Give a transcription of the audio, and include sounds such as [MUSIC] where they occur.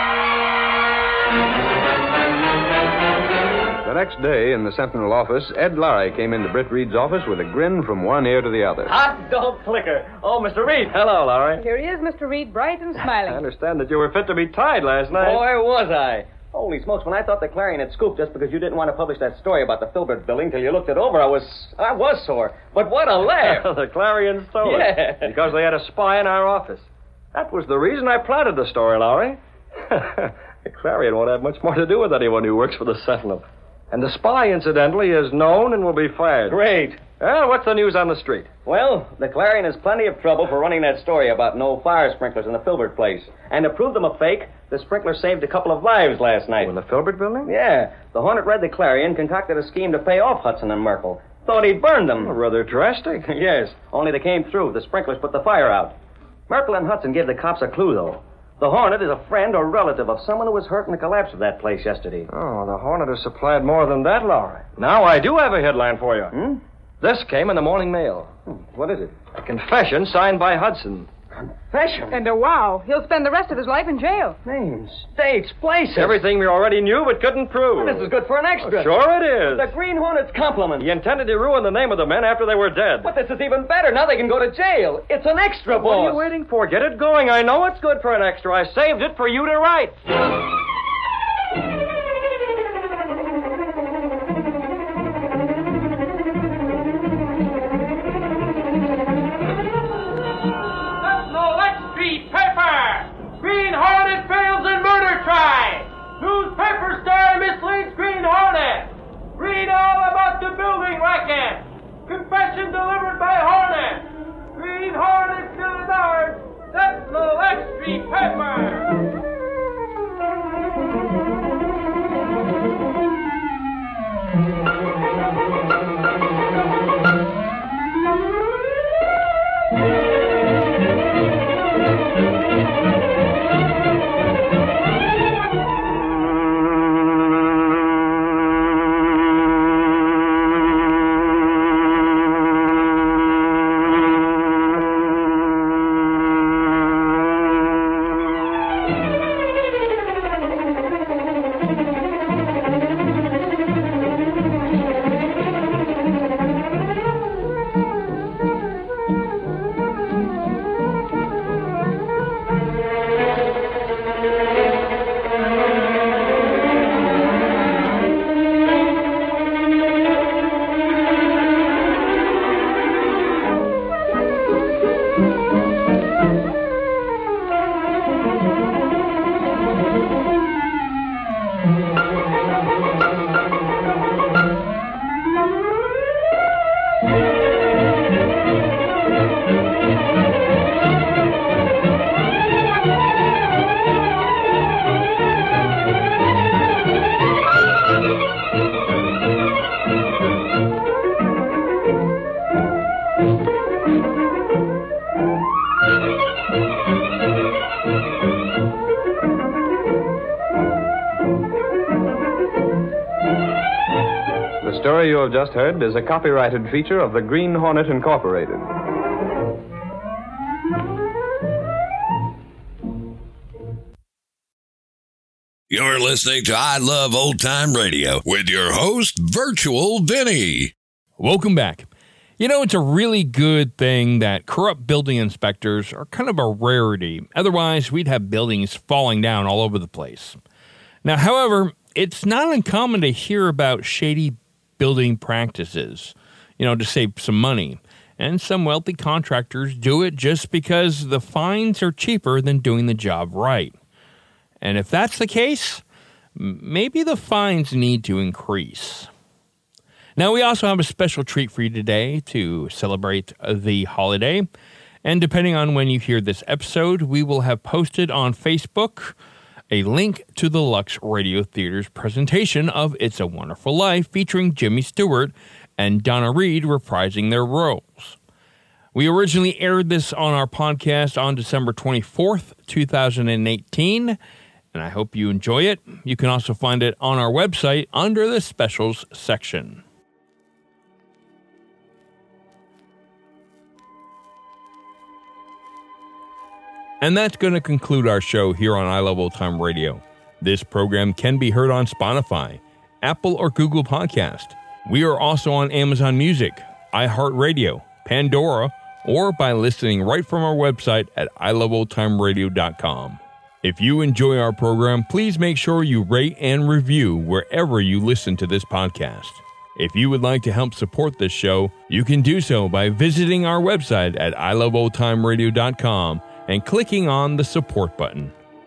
The next day in the Sentinel office, Ed Larry came into Britt Reed's office with a grin from one ear to the other. Hot dog flicker. Oh, Mr. Reed. Hello, Larry. Here he is, Mr. Reed, bright and smiling. I understand that you were fit to be tied last night. Boy, was I. Holy smokes, when I thought the Clarion had scooped us because you didn't want to publish that story about the Filbert building till you looked it over, I was I was sore. [LAUGHS] But what a laugh. [LAUGHS] the Clarion stole yeah. it. Because they had a spy in our office. That was the reason I planted the story, Lowry. [LAUGHS] the Clarion won't have much more to do with anyone who works for the Sentinel. And the spy, incidentally, is known and will be fired. Great. Well, what's the news on the street? Well, the Clarion has plenty of trouble for running that story about no fire sprinklers in the Filbert place. And to prove them a fake, the sprinkler saved a couple of lives last night. Oh, in the Filbert building? Yeah. The Hornet read the Clarion, concocted a scheme to pay off Hudson and Merkel. Thought he'd burned them. Oh, rather drastic. [LAUGHS] yes. Only they came through. The sprinklers put the fire out. Merkel and Hudson gave the cops a clue, though. The Hornet is a friend or relative of someone who was hurt in the collapse of that place yesterday. Oh, the Hornet has supplied more than that, Laura. Now I do have a headline for you. Hmm? This came in the morning mail. What is it? A confession signed by Hudson. Confession? And a wow. He'll spend the rest of his life in jail. Names, states, places. Everything we already knew but couldn't prove. Well, this is good for an extra. Oh, sure it is. The Green Hornet's [LAUGHS] compliment. He intended to ruin the name of the men after they were dead. But this is even better. Now they can go to jail. It's an extra, boss. What are you waiting for? Get it going. I know it's good for an extra. I saved it for you to write. Newspaper star misleads Green Hornet. Read all about the building racket. Confession delivered by Hornet. Green Hornet still in ours. That's the Lexi Pepper. story you have just heard is a copyrighted feature of the Green Hornet Incorporated. You're listening to I Love Old Time Radio with your host, Virtual Vinny. Welcome back. You know, it's a really good thing that corrupt building inspectors are kind of a rarity. Otherwise, we'd have buildings falling down all over the place. Now, however, it's not uncommon to hear about shady building practices, you know, to save some money. And some wealthy contractors do it just because the fines are cheaper than doing the job right. And if that's the case, m- maybe the fines need to increase. Now, we also have a special treat for you today to celebrate the holiday. And depending on when you hear this episode, we will have posted on Facebook a link to the Lux Radio Theater's presentation of It's a Wonderful Life featuring Jimmy Stewart and Donna Reed reprising their roles. We originally aired this on our podcast on December 24th, 2018, and I hope you enjoy it. You can also find it on our website under the specials section. And that's going to conclude our show here on Eye Level Time Radio. This program can be heard on Spotify, Apple or Google Podcast. We are also on Amazon Music, iHeartRadio, Pandora, or by listening right from our website at iloveoldtimeradio.com. If you enjoy our program, please make sure you rate and review wherever you listen to this podcast. If you would like to help support this show, you can do so by visiting our website at iloveoldtimeradio.com and clicking on the support button.